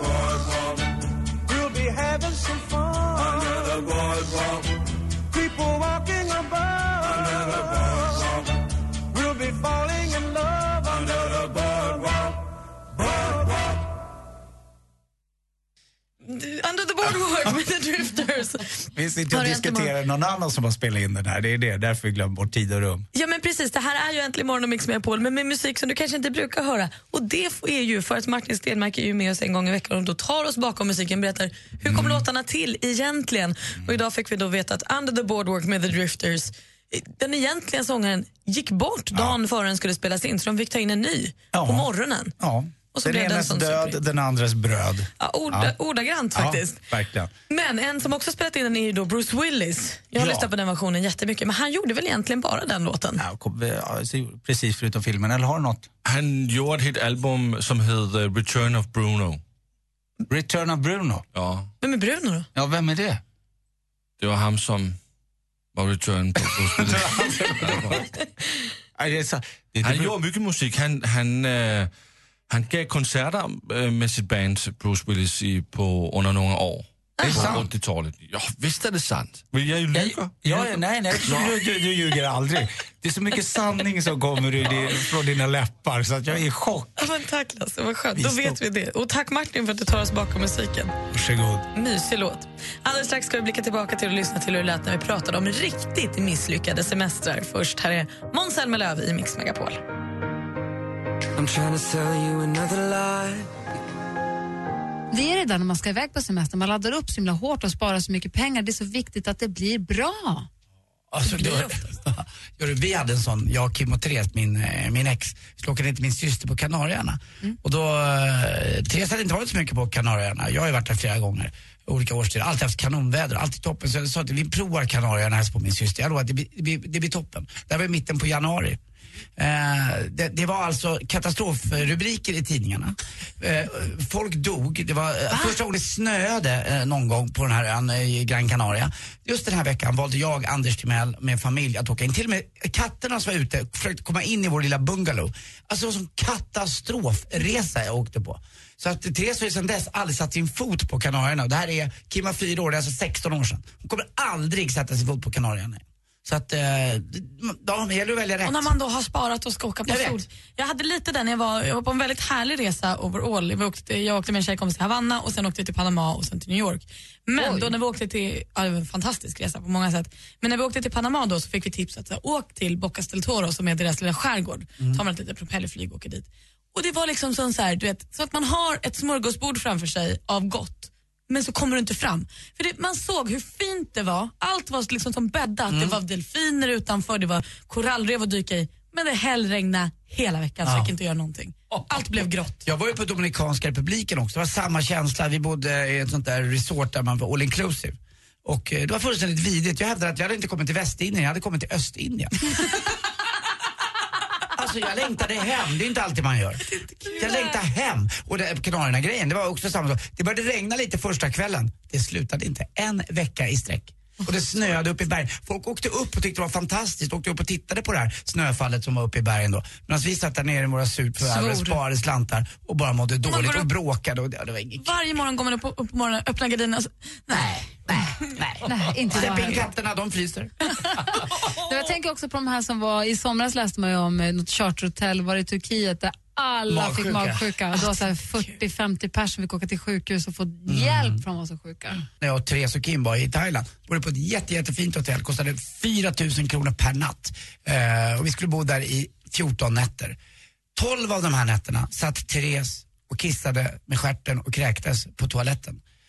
Having some fun. Drifters. Vi sitter och diskuterar någon annan som har spelat in den här. Det är det, därför vi glömmer bort tid och rum. Ja men precis, det här är ju Äntligen morgon och Mix Megapol men med musik som du kanske inte brukar höra. Och det är ju för att Martin Stenmark är ju med oss en gång i veckan och då tar oss bakom musiken och berättar hur kom låtarna till egentligen. Och idag fick vi då veta att Under the Boardwalk med The Drifters eh, den egentligen sångaren gick bort dagen före den skulle spelas in så de fick ta in en ny på morgonen. Ja. Och så Den blev enes sån död, superhit. den andres bröd. Ja, orda, Ordagrant faktiskt. Ja, verkligen. Men en som också spelat in den är ju då Bruce Willis. Jag har Ja. lyssnat på den versionen jättemycket, men han gjorde väl egentligen bara den låten? Ja, kom- ja, så- precis förutom filmen. Eller har du något? Han gjorde ett album som heter Return of Bruno. Return of Bruno? Ja, Vem är Bruno då? Ja, vem är det? det var han som var Return på Bruce Willis. Han gjorde mycket musik. Han, han, øh, han gav konserter øh, med sitt band Bruce Willis i, på, under några år. Det är på sant. 80-talet. Ja, visst är det sant. Vill jag ju ljuga? Ja, ja, nej, nej, du, du, du ljuger aldrig. Det är så mycket sanning som kommer ur din, från dina läppar så att jag är i chock. Ja, men tack Lasse, vad skönt. Då vet vi det. Och tack Martin för att du tar oss bakom musiken. Varsågod. Mysig låt. Alldeles strax ska vi blicka tillbaka till och lyssna till hur det lät när vi pratade om riktigt misslyckade semestrar. Först här är Måns Zelmerlöw i Mix Megapol. I'm trying to sell you another lie. Det är det där när man ska iväg på semester. Man laddar upp så himla hårt och sparar så mycket pengar. Det är så viktigt att det blir bra. Alltså, då, Gör du, vi hade en sån, jag, Kim och Therese, min, eh, min ex, vi skulle åka ner till min syster på Kanarieöarna. Och då, eh, Therese hade inte varit så mycket på Kanarieöarna. Jag har ju varit där flera gånger, olika årstider. Alltid haft kanonväder, alltid toppen. Så jag sa att vi provar Kanarieöarna här på min syster. Jag lovar att det blir, det, blir, det blir toppen. Det här var i mitten på januari. Eh, det, det var alltså katastrofrubriker i tidningarna. Eh, folk dog. Det var eh, första gången det snöade eh, någon gång på den här ön eh, i Gran Canaria. Just den här veckan valde jag, Anders Timell, med familj att åka in. Till och med katterna som var ute försökte komma in i vår lilla bungalow. Alltså det var en katastrofresa jag åkte på. Så att Therese har ju sedan dess aldrig satt sin fot på Kanarierna. Det här är, Kim var fyra år, det är alltså 16 år sedan. Hon kommer aldrig sätta sin fot på Kanarierna. Så att, eh, ja, det gäller att välja rätt. Och när man då har sparat och ska åka på Jag vet. sol. Jag hade lite den, jag var, jag var på en väldigt härlig resa overall. Jag åkte, jag åkte med en tjejkompis till Havanna och sen åkte jag till Panama och sen till New York. Men Oj. då när vi åkte till, ja, det var en fantastisk resa på många sätt. Men när vi åkte till Panama då så fick vi tips att så, åk till Bocas del Toro som är deras lilla skärgård. Mm. Tar man ett litet propellerflyg och åker dit. Och det var liksom sån så här, du vet, så att man har ett smörgåsbord framför sig av gott. Men så kommer du inte fram. För det, man såg hur fint det var. Allt var liksom som bäddat. Mm. Det var delfiner utanför, det var korallrev att dyka i. Men det hällregnade hela veckan så Ja. jag fick inte göra någonting. Allt blev grått. Jag var ju på Dominikanska republiken också. Det var samma känsla. Vi bodde i ett sånt där resort där man var all inclusive. Och eh, det var fullständigt vidrigt. Jag hävdar att jag hade inte kommit till Västindien, jag hade kommit till Östindien. Alltså jag längtade hem, det är inte alltid man gör. Jag längtade hem. Och Kanarierna-grejen, det var också samma sak. Det började regna lite första kvällen. Det slutade inte. En vecka i sträck. Och det snöade upp i bergen. Folk åkte upp och tyckte det var fantastiskt. Åkte upp och tittade på det här snöfallet som var uppe i bergen då. Medan vi satt där nere i våra supervärldar och Svor. sparade slantar och bara mådde dåligt och bråkade och det, det var inget Varje morgon går man upp, upp på morgonen, öppnar gardinerna och så, nej. Nej, inte Släpp jag in heller. katterna, de fryser. Jag tänker också på de här som var, i somras läste man ju om eh, något charterhotell var i Turkiet där alla fick Magsjuka. magsjuka. Det var så här 40-50 personer som fick åka till sjukhus och få hjälp för de var så sjuka. När jag och Therese och Kim var i Thailand, bodde på ett jätte, jättefint hotell, kostade 4 000 kronor per natt. Eh, och vi skulle bo där i 14 nätter. 12 av de här nätterna satt Therese och kissade med stjärten och kräktes på toaletten.